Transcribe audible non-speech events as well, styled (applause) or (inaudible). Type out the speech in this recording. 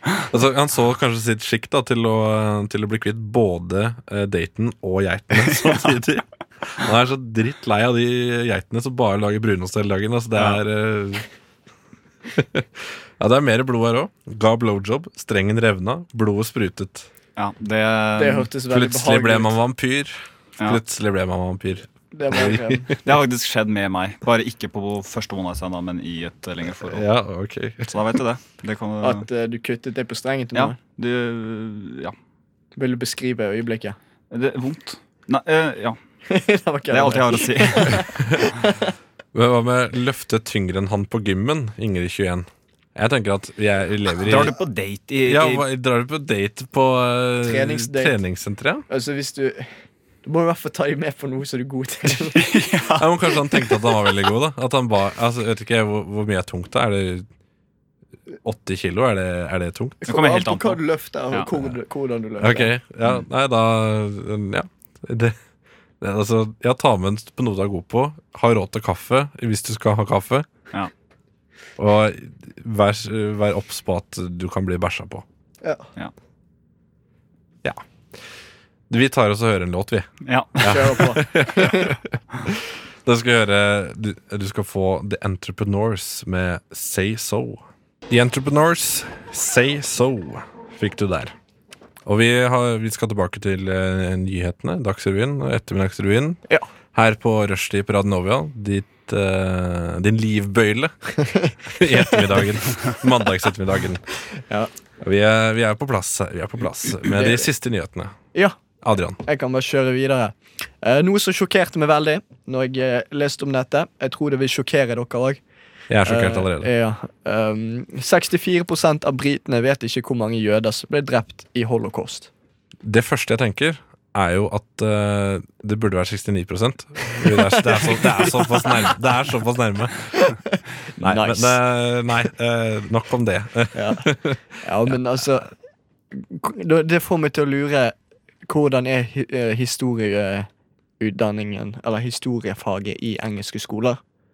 Altså, han så kanskje sitt skikk da, til, å, til å bli kvitt både eh, daten og geitene (laughs) samtidig. Han er så drittlei av de geitene som bare lager brunost hele dagen. Altså, det Ja. er eh, (laughs) Ja, det er mer blod her òg. Ga blowjob, strengen revna, blodet sprutet. Ja, det, Det hørtes veldig Um, Plutselig ble man behagelig ut. vampyr. Ja. Plutselig ble man vampyr. Det var, eh, det har faktisk skjedd med meg. Bare ikke på første one night stand, da, men i et eh, lengre forhold. Ja, ok. Så da vet du det. det kan, (laughs) du- (laughs) At eh, du kuttet det på strengen til ja, noen. du, ja. Vil du beskrive øyeblikket? Det er vondt. Nei, eh, ja. det var ikke Det er alt jeg har å si. (laughs) Men hva med løfte tyngre enn han på gymmen, Ingrid 21? Jeg tenker at jeg lever i Drar du på date i, ja, i hva, Drar du på date på eh, Treningsdate. treningssenteret? Altså, hvis du Du må i hvert fall ta dem med på noe som du er god til. Ja, men Kanskje han tenkte at han var veldig god. da At han ba, altså, jeg vet ikke hvor, hvor mye er tungt det er. Er det 80 kilo? Er det, er det tungt? Det kommer kommer an helt på an hva på. du løfter, og Ja. hvor du- hvordan du løfter. Ok, ja, nei da Ja, det, det, altså Ja, ta med en- på noe du er god på. Ha råd til kaffe hvis du skal ha kaffe. Ja. Og vær, vær obs på at du kan bli bæsja på. Ja. Ja. Vi tar oss og hører en låt, vi. Ja. Kjør på. Da skal jeg høre du, du skal få The Entrepreneurs med Say So. The Entrepreneurs, Say So fikk du der. Og vi, har, vi skal tilbake til eh, nyhetene, Dagsrevyen og Ettermiddagsrevyen. Ja. Her på rushtid på Radnovia. Ditt, eh, din (laughs) livbøyle i ettermiddagen. Mandagsettermiddagen. Ja. Vi, er, vi er på plass her, vi er på plass med de siste nyhetene. Ja, Adrian. jeg kan bare kjøre videre. Eh, noe som sjokkerte meg veldig når jeg eh, leste om dette. Jeg tror det vil sjokkere dere òg. Jeg er Eh, sjokkert allerede. ja. um, 64 av britene vet ikke hvor mange jøder som ble drept i holocaust. Det første jeg tenker er jo at eh, det burde være 69 Fordi Det er, det er, så, det er såpass nærme. Det er såpass (laughs) nærme. Nei, Nice. men, eh, nei eh, nok om det. (laughs) Ja, ja men altså k- da- Det får meg til å lure Hvordan er hi- eh, historieutdanningen Eller historiefaget i engelske skoler?